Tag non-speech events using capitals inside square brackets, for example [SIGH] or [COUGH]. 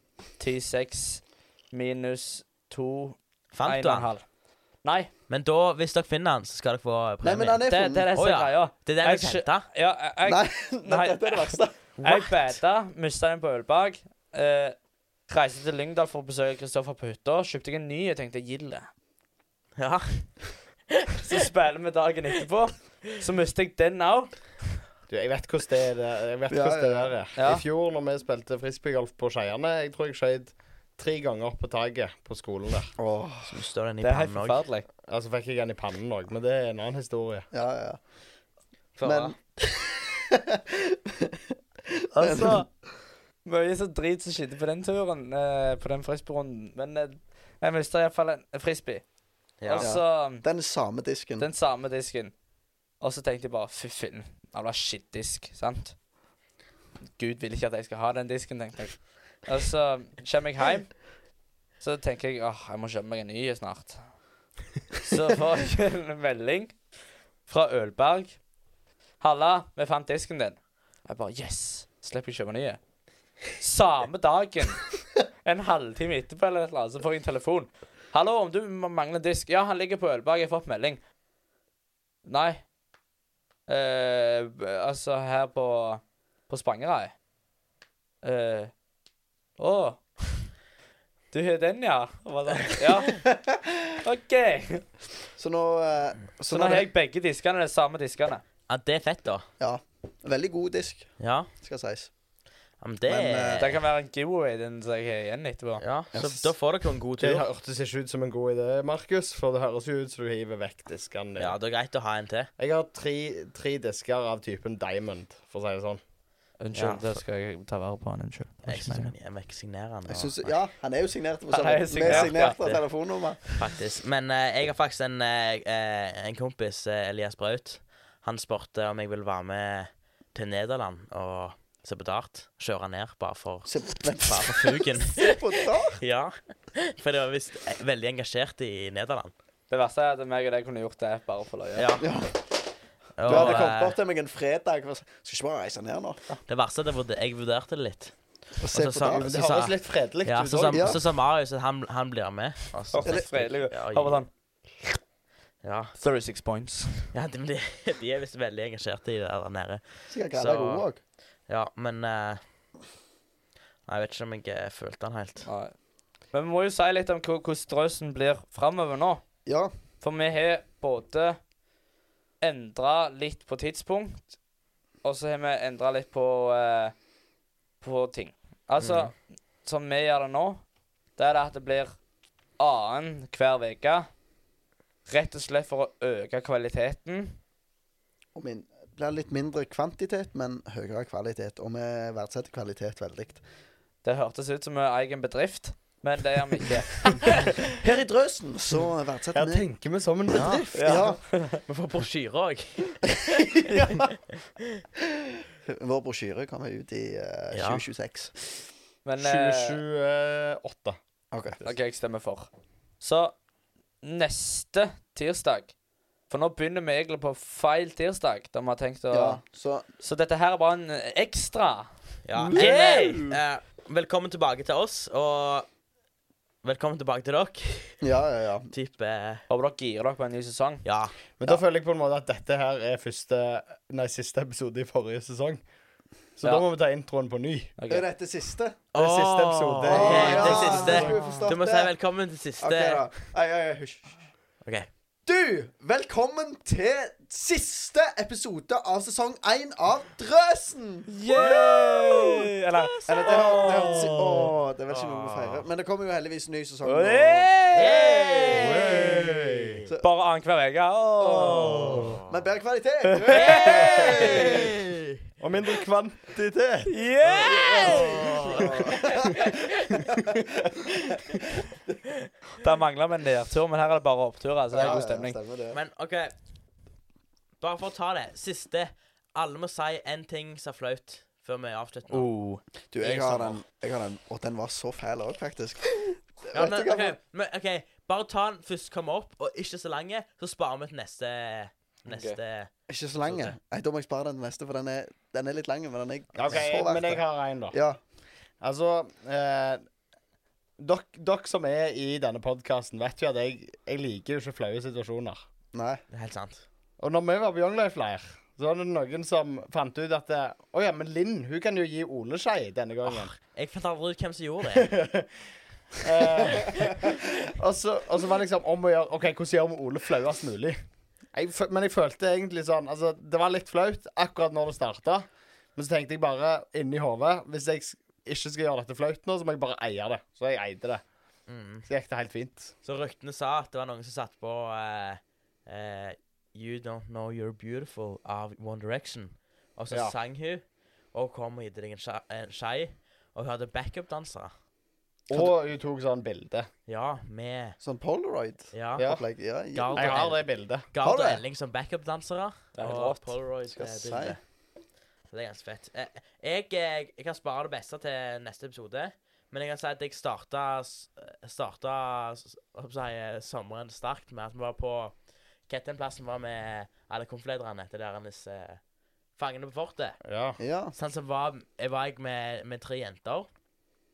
10-6 minus 2 Fant du han? 1,5. Nei, Men da, hvis dere finner han, så skal dere få Nei, premie. men han det, er det er funnet. det som Å, er ja. greia. det er det jeg Jeg skj- henta. Ja, jeg, [LAUGHS] Nei, jeg, nei, dette er det verste. jeg beta, mista den på ølbag. Eh, reiste til Lyngdal for å besøke Kristoffer på hytta. Kjøpte jeg en ny og tenkte gilde. Ja. Så spiller vi dagen etterpå. Så mister jeg den òg. Du, jeg vet hvordan det er. det- Jeg vet Ja, hvordan det ja, ja. der er. Ja. I fjor når vi spilte frisbeegolf på Skeiane, jeg tror jeg skjøt tre ganger opp på taket på skolen der. Åh, Så du står den i Det er helt pannen òg. forferdelig. Altså fikk jeg den i pannen òg, men det er en annen historie. ja, ja, ja. Men Men- [LAUGHS] Altså Mye så drit som skjedde på den turen, eh, på den frisbee-runden. Men eh, jeg mista iallfall en frisbee. Ja. Og så Den samme disken. den samme disken. Og så tenkte jeg bare fy fillen, han var skittdisk, sant? Gud vil ikke at jeg skal ha den disken, tenkte jeg. Og så kommer jeg hjem, så tenker jeg åh, jeg må kjøpe meg en ny snart. Så får jeg en melding fra Ølberg. 'Halla, vi fant disken din.' Jeg bare 'yes', slipper jeg kjøpe nye. Samme dagen, en halvtime etterpå eller et eller annet, så får jeg en telefon. 'Hallo, om du mangler disk?' 'Ja, han ligger på Ølberg, jeg har fått melding.' Nei. Eh, b- altså, her på På Spangereid. Eh, Å. Du har den, ja? Og bare sånn, Ja. [LAUGHS] OK. Sånn Så nå eh, Så Så nå nå har det jeg begge diskene, de samme diskene. Ja, det er fett, da. Veldig god disk, Ja. skal sies. Ja, men det Men, eh, Det kan være en giveaway den som jeg har igjen etterpå. Ja, så Yes. da får dere jo en god Det tur. hørtes ikke ut som en god idé, Markus, for det høres jo ut som du hiver vekk diskene. Ja, dine. det er greit å ha en til. Jeg har tre, tre disker av typen diamond, for å si det sånn. Unnskyld, det skal jeg ta vare på. han, Unnskyld. Jeg synes han- jeg må ikke signere han. Jeg og- synes, ja, han er jo signert. for så Han er jo vidt. Vi signert, signerte ja. [LAUGHS] telefonnummer. faktisk. Men eh, jeg har faktisk en, eh, eh, en kompis, eh, Elias Braut. Han spurte om jeg ville være med til Nederland og se på dart. Kjøre ned [LAUGHS] bare for, Se bare for fugen. se på der! [LAUGHS] ja. For jeg var visst eh, veldig engasjert i Nederland. Det verste er at meg og deg kunne gjort det bare for løye. Ja. Ja. Og, Du hadde kommet eh, bort til meg en fredag og sa Skal ikke bare reise ned nå det verste er at jeg vurd- jeg vurderte det litt. og se Og så på sa- der. Det Så sa- høres litt fredelig Ja, ut så sa, òg. ja. så sa Marius at han, han blir med. Og så- Åh, så fredelig. Ja, Hør på sånn. Ja, 36 points. ja de, de, [LAUGHS] de er visst veldig engasjerte i det der nede. Sikkert Greta så- god òg. Ja, men eh, Nei, Jeg vet ikke om jeg eh, følte han helt. Nei. Men vi må jo si litt om hvor- hvordan drøsen blir framover nå. Ja. For vi har både endra litt på tidspunkt, og så har vi endra litt på eh, på ting. Altså, som vi gjør det nå, det er det at det blir annen hver uke. Rett og slett for å øke kvaliteten. Og min blir litt mindre kvantitet, men høyere kvalitet. Og vi verdsetter kvalitet veldig. Det hørtes ut som vi eier en bedrift, men det gjør vi ikke. Her i Drøsen så verdsetter Her vi tenker vi som en bedrift. [LAUGHS] ja, Vi får brosjyre òg. Vår brosjyre kommer ut i eh, Ja. 2026. Men, eh, 2028. Ok. OK, jeg stemmer for. Så neste tirsdag For nå begynner vi egentlig på feil tirsdag, da vi har tenkt å Ja, så Så dette her er bare en ekstra. Ja. Yay! men, eh, velkommen tilbake til oss, og velkommen tilbake til dere. Ja, ja, ja. Type eh, Håper dere girer dere på en ny sesong. Ja. Men da føler jeg på en måte at dette her er første, nei, siste episode i forrige sesong. Så Ja. da må vi ta introen på ny. Det er Ok. dette siste. Det er siste episode. Åh, Åh, ok, ja, det så siste. skulle vi forstått Du må det. si velkommen til siste. Ok, da. Ei, ei, ei, hysj. Ok. Du, velkommen til siste episode av sesong én av Drøsen! Yay! Eller, Eller, eller det, det har, det, var har, åh, det er vel ikke noe vi feirer. Men det kommer jo heldigvis ny sesong. nå. Hey! Så- Bare annenhver uke. Åh. Med bedre kvalitet. Hey! Og mindre kvantitet. Det mangler vi en nedtur, men her er det bare opptur. Altså, det er Ja, god ja, stemning. stemmer det. Men OK. Bare for å ta det siste. Alle må si én ting som er flaut, før vi avslutter. nå. Oh. Du, jeg har den. Jeg har den. Og den var så fæl òg, faktisk. Ja, Vet men, du hva- ok, men, ok, Bare ta den først kommer opp, og ikke så lange, så sparer vi til neste Neste Ikke så lang. Sorte. Nei, Da må jeg spare den til neste, for den er, den er litt lang. Men den er OK, så verdt men jeg det. har en, da. Ja. Altså eh, dere, dere som er i denne podkasten, vet jo at jeg, jeg liker jo ikke flaue situasjoner. Nei. Det er helt sant. Og når vi var på Young Life Leir, så var det noen som fant ut at eh, Å ja, men Linn hun kan jo gi Ole skei denne gangen. Ah. Jeg fant aldri ut hvem som [LAUGHS] gjorde det. Og så, og så var det liksom om å gjøre OK, hvordan gjør vi Ole flauest mulig? Jeg, fø- men jeg følte egentlig sånn Altså, det var litt flaut akkurat når det starta. Men så tenkte jeg bare inni hodet Hvis jeg s- ikke skal gjøre dette flaut nå, så må jeg bare eie det. Så jeg eide det. Mm. Så gikk det helt fint. Så ryktene sa at det var noen som satt på eh, eh, You Don't Know You're Beautiful av One Direction. Og så Ja. sang hun, og kom og gitt deg en skje- en skei. Og hun hadde backup-dansere. Og hun tok sånn bilde. Ja, med Sånn Polaroid-opplegg. Ja. Ja, ja. Ja. Gard Jeg har og, det bildet. Gard og Har du? Elling som backup-dansere. Det er helt og eh, rått. Skal Polaroid-bilde. jeg si. Så det er ganske fett. Eh, Jeg, jeg, jeg kan spare det beste til neste episode. Men jeg kan si at jeg starta, s- eh, starta s- hva skal jeg si, sommeren sterkt med at vi var på Kettenplassen var med alle konflederne til deres eh, Fangene på fortet. Ja. ja. Sånn som var, jeg var jeg med, med tre jenter.